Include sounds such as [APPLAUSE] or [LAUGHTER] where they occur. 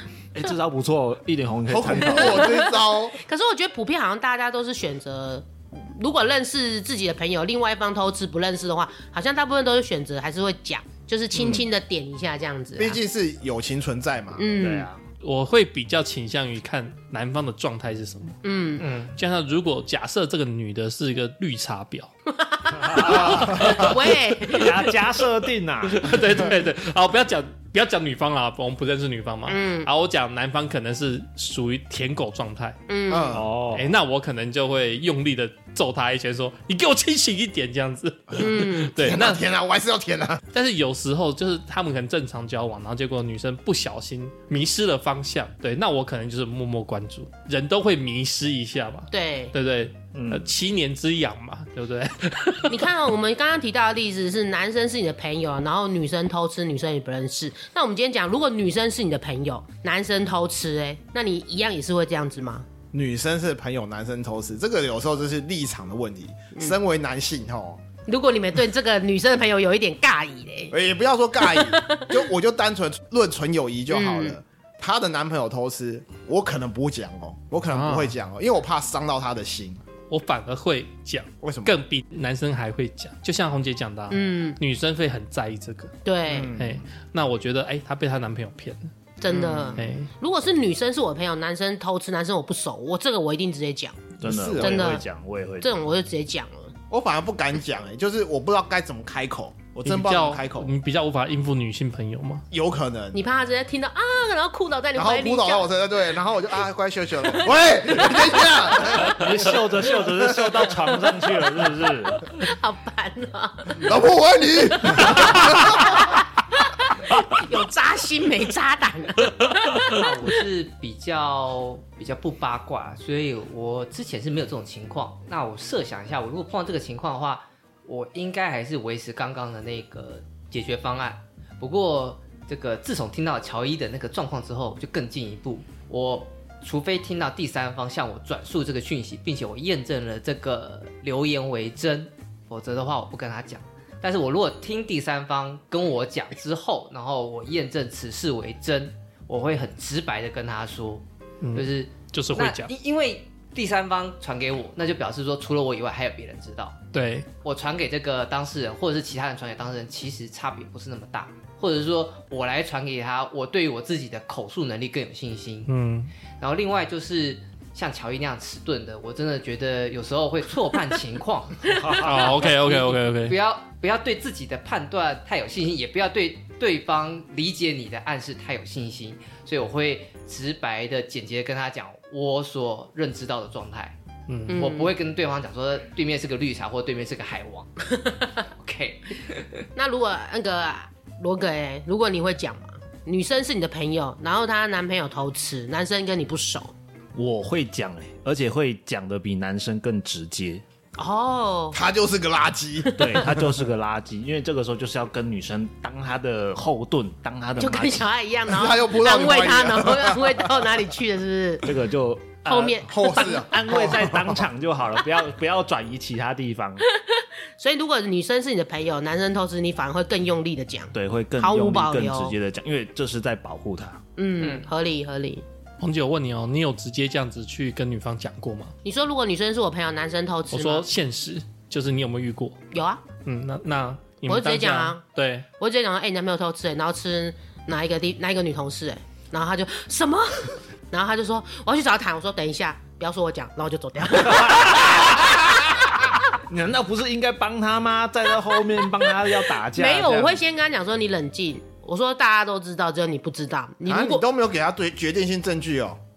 哎、这招不错，一脸红可好以恐参怖 [LAUGHS] 考。哦，这一招。可是我觉得普遍好像大家都是选择，如果认识自己的朋友，另外一方偷吃不认识的话，好像大部分都是选择还是会讲，就是轻轻的点一下这样子、啊。毕竟是友情存在嘛，对嗯啊，我会比较倾向于看男方的状态是什么。嗯，加上如果假设这个女的是一个绿茶婊， [LAUGHS] 喂，加加设定啊，对对对，好，不要讲不要讲女方啦，我们不认识女方嘛。 [LAUGHS] 嗯好，我讲男方可能是属于舔狗状态，嗯，嗯，哦哎、那我可能就会用力的揍他一拳，说你给我清醒一点这样子。啊嗯，对，天那哪，天哪，我还是要啊天哪，但是有时候就是他们可能正常交往，然后结果女生不小心迷失了方向，对，那我可能就是默默关注，人都会迷失一下嘛，对，对不对？呃嗯，七年之痒嘛，对不对？你看哦、我们刚刚提到的例子是男生是你的朋友，然后女生偷吃，女生也不认识。那我们今天讲，如果女生是你的朋友，男生偷吃、哎，那你一样也是会这样子吗？女生是朋友，男生偷吃，这个有时候就是立场的问题。身为男性吼，如果你们对这个女生的朋友有一点尬意欸嘞，也不要说尬意，就我就单纯论纯友谊就好了。她的男朋友偷吃，我可能不讲哦，我可能不会讲哦，因为我怕伤到她的心。我反而会讲，为什么？更比男生还会讲，就像红姐讲的、啊，嗯，女生会很在意这个。对，嗯哎、那我觉得，哎、她被她男朋友骗了，真嗯的。哎、如果是女生是我朋友，男生偷吃，男生我不熟，我这个我一定直接讲，真的，是我哦也真的会讲，我也会这讲。种我就直接讲了。我反而不敢讲，哎，就是我不知道该怎么开口，我你真比不知道怎较么开口，你比较嗯无法应付女性朋友嘛？有可能。你怕他直接听到啊，然后哭倒在你然后怀里扑倒到叫，我身上，对，然后我就啊，乖秀秀了，喂，你等一下，你嗅着嗅着就嗅到床上去了，是不是？ [LAUGHS] 好烦啊，老婆我爱你，有扎心新没扎胆啊！那我是比较比较不八卦，所以我之前是没有这种情况。那我设想一下，我如果碰到这个情况的话，我应该还是维持刚刚的那个解决方案。不过，这个自从听到乔伊的那个状况之后，我就更进一步。我除非听到第三方向我转述这个讯息，并且我验证了这个留言为真，否则的话我不跟他讲。但是我如果听第三方跟我讲之后，然后我验证此事为真，我会很直白的跟他说，嗯就是就是会那啊讲，因因为第三方传给我，那就表示说除了我以外还有别人知道。对，我传给这个当事人，或者是其他人传给当事人，其实差别不是那么大，或者是说我来传给他，我对于我自己的口述能力更有信心。 [LAUGHS] 嗯，然后另外就是像乔伊那样迟钝的，我真的觉得有时候会错判情况，好，OK OK OK 不 OK，要不要对自己的判断太有信心，也不要对对方理解你的暗示太有信心。所以我会直白的、简洁地跟他讲我所认知到的状态。嗯，嗯我不会跟对方讲说对面是个绿茶或对面是个海 [LAUGHS] 王。OK，那如果呃那个罗格哎，如果你会讲吗？女生是你的朋友，然后她男朋友偷吃，男生跟你不熟我会讲哎、而且会讲的比男生更直接。哦，他就是个垃圾。对他就是个垃圾，因为这个时候就是要跟女生当他的后盾，当他的 [LAUGHS] 就马跟甲小爱一样，然后 [LAUGHS] 他又扑到安你慰怀啊里她，了然后 [LAUGHS] 安慰到哪里去了，是不这个就、呃是？后面。后事啊，安慰在当场就 [LAUGHS] 好了，不要不要转移其他地方，所以如果女生是你的朋友，男生偷吃，你反而会更用力的讲。对，会更毫无用力保、更留直接的讲，因为这是在保护他。嗯，合理合理。红姐，我问你哦，你有直接这样子去跟女方讲过吗？你说如果女生是我朋友，男生偷吃我吗，说现实，就是你有没有遇过？有啊，嗯，那那你们我就直接当讲下啊，对，我直接讲说，哎、你男朋友偷吃、欸，然后吃哪一个地哪一个女同事、欸，然后他就什么， [LAUGHS] 然后他就说我要去找他谈，我说等一下，不要说我讲，然后我就走掉。难道不是应该帮他吗？在他后面帮他要打架？没有，这我样会先跟他讲说你冷静，我说大家都知道，只有你不知道，你啊，如你果、都没有给他对决定性证据哦。